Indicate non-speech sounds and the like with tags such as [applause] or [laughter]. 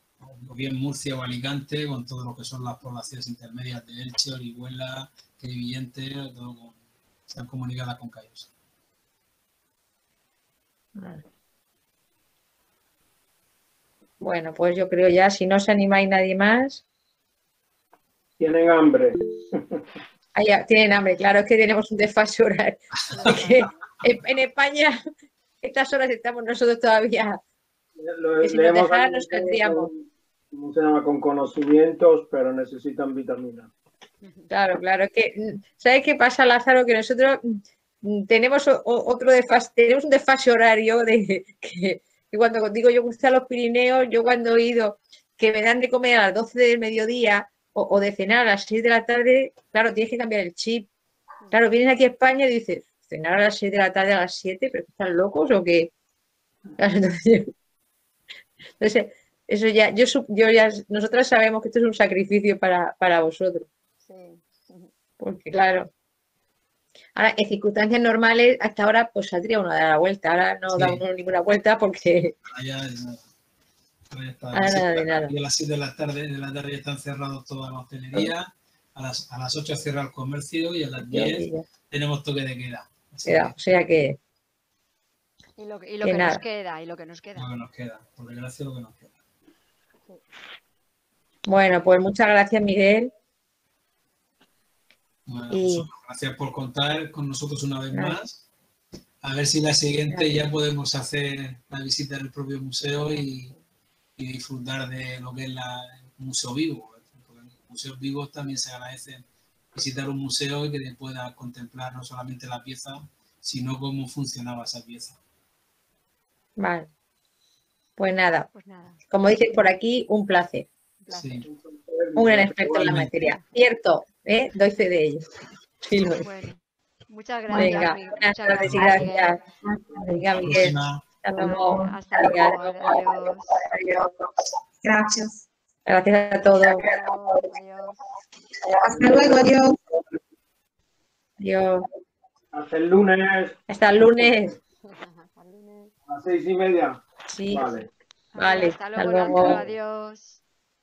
o bien Murcia o Alicante, con todo lo que son las poblaciones intermedias de Elche, Orihuela, Crevillente, todo con, están comunicadas con Callosa. bueno, pues yo creo ya, si no se animáis nadie más, Tienen hambre. ah, ya, tienen hambre, claro, es que tenemos un desfase horario. En, en España, estas horas estamos nosotros todavía. Lo- Que si nos dejaran, nos con- ¿Cómo se llama? Con conocimientos, pero necesitan vitamina. Claro, claro, que, ¿sabes qué pasa, Lázaro? Que nosotros mm, tenemos otro desfase, tenemos un desfase horario de [laughs] que, cuando digo yo que a los Pirineos, yo cuando he ido que me dan de comer a las 12 del mediodía o, de cenar a las 6 de la tarde, claro, tienes que cambiar el chip. Claro, vienes aquí a España y dices, cenar a las 6 de la tarde a las 7, pero ¿están locos o qué? [laughs] Entonces, eso ya, yo ya, nosotras sabemos que esto es un sacrificio para, para vosotros. Porque claro, ahora en circunstancias normales hasta ahora pues saldría uno a dar la vuelta, ahora no da Sí. uno ninguna vuelta porque Allá es nada. Ahora ya está. Ahora nada de nada. Y a las 7 de la tarde, de la tarde ya están cerrados toda la hostelería. A las, a las 8 cierra el comercio y a las 10 tenemos toque de queda. Queda, o sea que Y lo, que- y lo Que que nos queda, y lo que nos que queda. lo que nos queda. Por desgracia, lo que nos queda. bueno, pues muchas gracias Miguel. Bueno, Y- gracias por contar con nosotros una vez más. A ver si la siguiente ya podemos hacer la visita del propio museo y, y disfrutar de lo que es la, el museo vivo. Porque en los museos vivos también se agradece visitar un museo y que te pueda contemplar no solamente la pieza, sino cómo funcionaba esa pieza. Vale. Pues nada, Pues nada, como dices por aquí, un placer. un placer. Sí. Un gran experto en la materia. Cierto, ¿eh? doy fe de ello. Sí, lo es. Bueno, muchas gracias. Venga, buenas tardes y gracias. Venga, Miguel, hasta luego. Hasta luego, adiós. Gracias. Gracias a todos. Adiós. Hasta luego, adiós. Adiós. Hasta el lunes Hasta el lunes. Hasta el lunes. a las seis y media. Sí, Vale. Vale, Hasta hasta luego, luego. Lázaro, adiós.